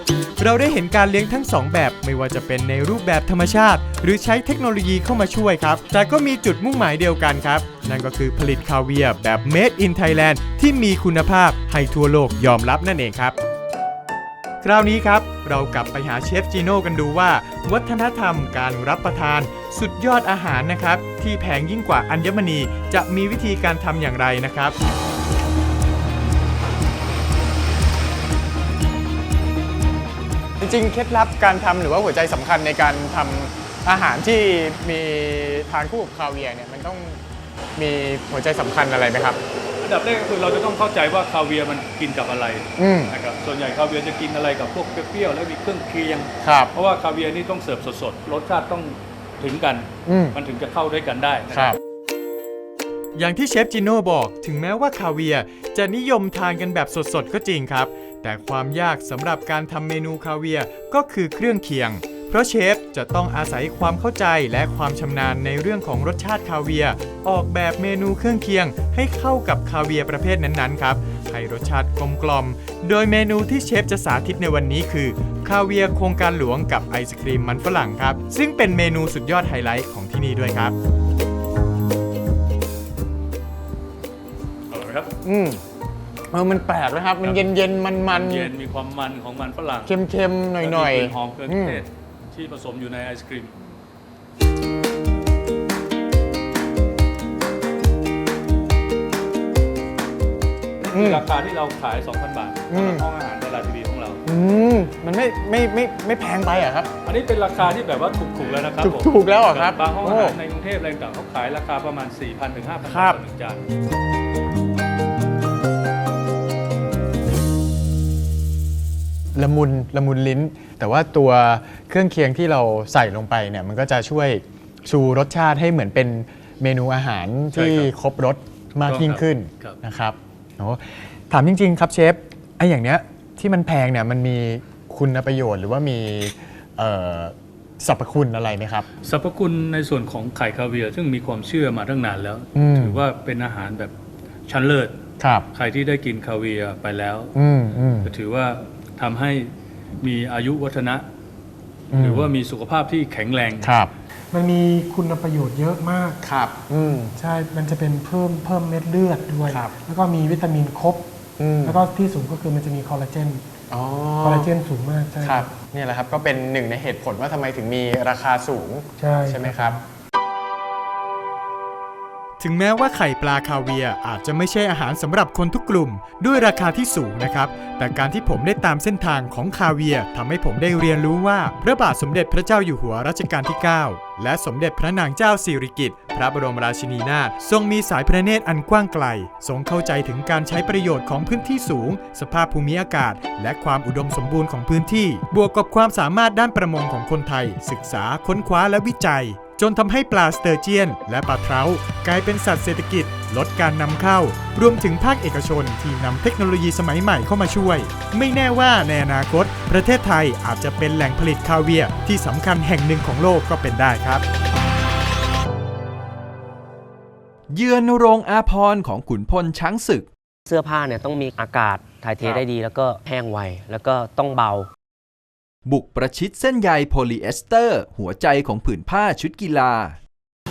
เราได้เห็นการเลี้ยงทั้ง 2 แบบ ไม่ว่าจะเป็นในรูปแบบธรรมชาติ หรือใช้เทคโนโลยีเข้ามาช่วยครับ แต่ก็มีจุดมุ่งหมายเดียวกันครับ นั่นก็คือผลิตคาเวียร์แบบ Made in Thailand ที่มีคุณภาพให้ทั่วโลกยอมรับนั่นเองครับคราวนี้ครับ เรากลับไปหาเชฟจีโน่กันดูว่า วัฒนธรรมการรับประทาน สุดยอดอาหารนะครับ ที่แพงยิ่งกว่าอัญมณีจะมีวิธีการทำอย่างไรนะครับ จริงๆ เคล็ดลับการทำหรือว่าหัวใจสำคัญในการทำอาหารที่มีทานคู่กับคาเวียร์เนี่ยมันต้องมีหัวใจสำคัญอะไรไหมครับอันดับแรกก็คือเราจะต้องเข้าใจว่าคาเวียร์มันกินกับอะไรอืมนะครับส่วนใหญ่คาเวียร์จะกินอะไรกับพวกเปรี้ยวๆแล้วมีเครื่องเคียงครับเพราะว่าคาเวียร์นี่ต้องเสิร์ฟสดๆรสชาติต้องถึงกันอืมมันถึงจะเข้าด้วยกันได้นะคครัรับบอย่างที่เชฟจิโน่บอกถึงแม้ว่าคาเวียร์จะนิยมทานกันแบบสดๆก็จริงครับ แต่ความยากสำหรับการทำเมนูคาเวียร์ก็คือเครื่องเคียงเพเพราะเชฟจะต้องอาศัยความเข้าใจและความชำนาญในเรื่องของรสชาติคาเวียร์ออกแบบเมนูเครื่องเคียงให้เข้ากับคาเวียร์ประเภทนั้นๆครับให้รสชาติกลมกล่อม โดยเมนูที่เชฟจะสาธิตในวันนี้คือ คาเวียร์โครงการหลวงกับไอศครีมมันฝรั่งครับ ซึ่งเป็นเมนูสุดยอดไฮไลท์ของที่นี่ด้วยครับอร่อยไหมครับ อืม เออมันแปลกนะครับ มันครับเย็นเย็นๆมันมันเย็นมีความมันของมันฝรั่งเค็มเค็มๆหน่อยหน่อยและมีกลิ่นหอมเครื่องอืมเทศที่ผสมอยู่ในไอศครีมอืมราคาที่เราขาย 2,000 บาทอืมสำหรับห้องอาหารในลาทีวีของเรา อืมมันไม่ไม่ไม่ไม่แพงไปเหรอะครับ อันนี้เป็นราคาที่แบบว่าถูกๆแล้วนะครับถูกผมถูกแล้วเหรอครับบางห้องอาหารโอ้ในกรุงเทพอะไรต่างๆเขาขายราคาประมาณ 4,000ถึง5,000ครับาทต่อหนึ่งจาน ละมุนละมุนลิ้น แต่ว่าตัวเครื่องเคียงที่เราใส่ลงไปเนี่ยมันก็จะช่วยชูรสชาติให้เหมือนเป็นเมนูอาหารที่ครบรสมากยิ่งขึ้นครับนะครับโอ้ถามจริง ๆ ครับเชฟไอ้อย่างเนี้ยที่มันแพงเนี่ยมันมีคุณประโยชน์หรือว่ามีเอ่อสรรพคุณอะไรไหมครับสรรพคุณในส่วนของไข่คาเวียร์ซึ่งมีความเชื่อมาตั้งนานแล้วอืมถือว่าเป็นอาหารแบบชั้นเลิศครับ ใครที่ได้กินคาเวียร์ไปแล้วอืมอืมก็ถือว่า ทำให้มีอายุวัฒนะ อืม หรือว่ามีสุขภาพที่แข็งแรง ครับ มันมีคุณประโยชน์เยอะมาก ครับ อืม ใช่ มันจะเป็นเพิ่มเพิ่มเม็ดเลือดด้วย ครับ แล้วก็มีวิตามินครบ อืมแล้วก็ที่สูงก็คือมันจะมีคอลลาเจน อ๋อ คอลลาเจนสูงมาก ใช่ ครับ นี่แหละครับ ก็เป็นหนึ่งในเหตุผลว่าทำไมถึงมีราคาสูง ใช่ ใช่ไหมครับ ถึงแม้ว่าไข่ปลาคาเวียอาจจะไม่ใช่อาหารสำหรับคนทุกกลุ่ม ด้วยราคาที่สูงนะครับ แต่การที่ผมได้ตามเส้นทางของคาเวียทำให้ผมได้เรียนรู้ว่า พระบาทสมเด็จพระเจ้าอยู่หัวรัชกาลที่ 9 และสมเด็จพระนางเจ้าสิริกิติ์พระบรมราชินีนาถทรงมีสายพระเนตรอันกว้างไกล ทรงเข้าใจถึงการใช้ประโยชน์ของพื้นที่สูง สภาพภูมิอากาศ และความอุดมสมบูรณ์ของพื้นที่ บวกกับความสามารถด้านประมงของคนไทย ศึกษาค้นคว้าและวิจัย จนทำให้ปลาสเตอร์เจียน และปลาเทรากลายเป็นสัตว์เศรษฐกิจ ลดการนำเข้า รวมถึงภาคเอกชนที่นำเทคโนโลยีสมัยใหม่เข้ามาช่วย ไม่แน่ว่าในอนาคต ประเทศไทยอาจจะเป็นแหล่งผลิตคาเวียร์ที่สำคัญแห่งหนึ่งของโลกก็เป็นได้ครับ เยือนโรงอาพรณ์ของขุนพลช้างศึก เสื้อผ้าเนี่ยต้องมีอากาศถ่ายเทได้ดี แล้วก็แห้งไวแล้วก็ต้องเบา บุกประชิดเส้นใยโพลีเอสเตอร์ หัวใจของผืนผ้าชุดกีฬา